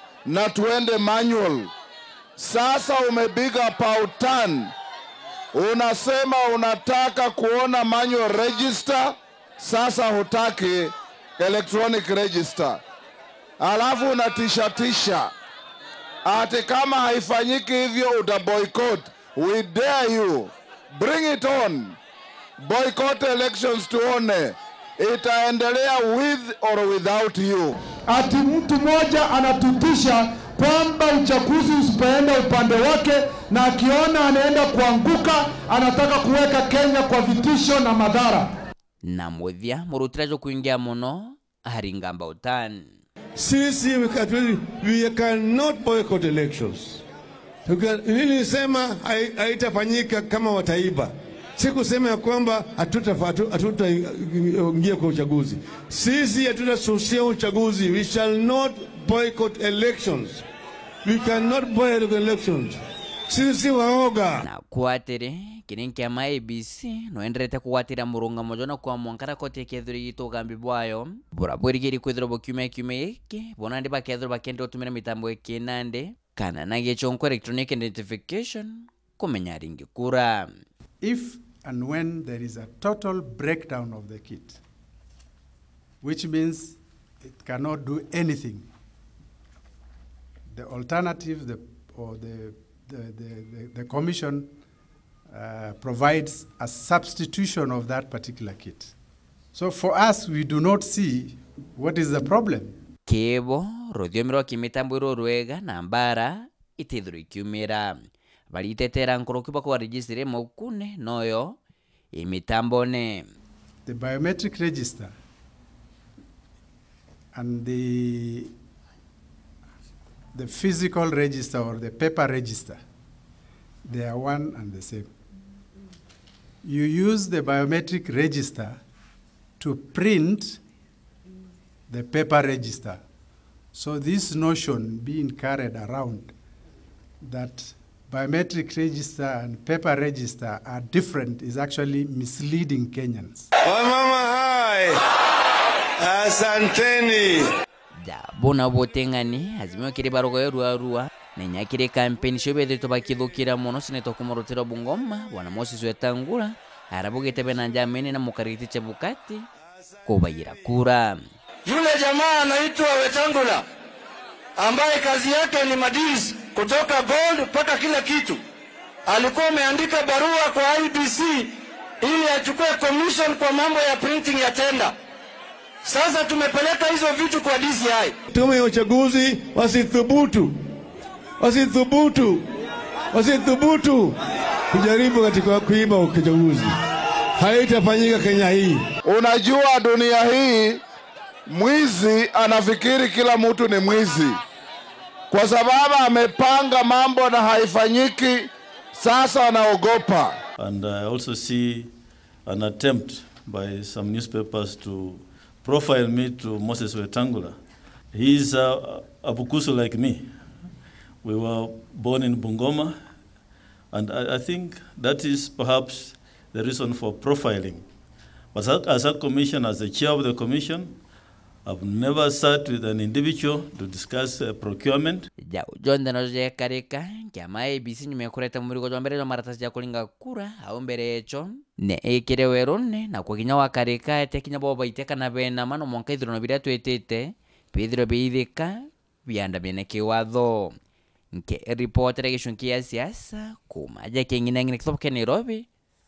na tuende manual. Sasa umebiga pautan, unasema unataka kuona manual register, sasa hutaki electronic register, alafu unatishatisha. Ati kama haifanyiki hivyo uta boycott. We dare you, bring it on, boycott elections tuone. Itaendelea with or without you. ati mtu mmoja anatutisha kwamba uchaguzi usipoenda upande wake, na akiona anaenda kuanguka, anataka kuweka Kenya kwa vitisho na madhara. na muthia murutirajo kuingia muno hari ngamba utani Sisi we can- we cannot boycott elections. Nilisema haitafanyika kama wataiba. Sikusema ya kwamba atuta atuta hatutaingia kwa uchaguzi. Sisi hatutasusia uchaguzi. We shall not boycott elections. We cannot boycott elections. Sisi si waoga. na kwatiri kiri nkiama abc noenderete kugwatira murungamo jona kwa mwankara koti ekethuri gitu ugambi bwayo bura bwirigiri kwithirwa bukiumia kiumia giki bonandi bakethirwa bakende gutumira mitambo ikinandi kana na gichonko electronic identification kumenya ringi kura if and when there is a total breakdown of the kit, which means it cannot do anything, the alternative, the, or the, the, the, the, commission uh, provides a substitution of that particular kit. So for us, we do not see what is the problem. Noyo imitambone The biometric register and the, the physical register or the paper register, they are one and the same. You use the biometric register to print the paper register. So this notion being carried around that biometric register and paper register are different is actually misleading Kenyans. Wamama hai, asanteni. jabona boteng'ani azimio kiri baroko yorua rua nenya kiri kampeni cio kira bakithukira muno sinetwa kumurutira bungoma. Bwana moses wetangula arabugite benanjamini na mukariti chebukati kubayira kura. Yule jamaa anaitwa Wetangula ambaye kazi yake ni madis kutoka bold mpaka kila kitu, alikuwa ameandika barua kwa IBC ili achukue commission kwa mambo ya printing ya tenda. Sasa tumepeleka hizo vitu kwa DCI. Tume ya uchaguzi wasithubutu, wasithubutu, wasithubutu kujaribu katika kuiba uchaguzi. Haitafanyika Kenya hii. Unajua dunia hii mwizi anafikiri kila mtu ni mwizi, kwa sababu amepanga mambo na haifanyiki. Sasa anaogopa. And I also see an attempt by some newspapers to profile me to Moses Wetangula. He is a, a Bukusu like me. We were born in Bungoma, and I, I think that is perhaps the reason for profiling. But as a commission, as the chair of the commission, I've never sat with an individual to discuss uh, procurement. ja John the Noje Kareka, Kama abc nyuma kureta murigo jwa mbere jwa maratasi ja kulinga kura au mbere echo ne ikire werone na kwa kinya wakarika ete kinya bo iteka na bena mano monka ithiro biria twetete bithiro biithika bianda biene kiwatho nke reporter gicunki ya siasa kuma ja kengine ngine kithoboke Nairobi.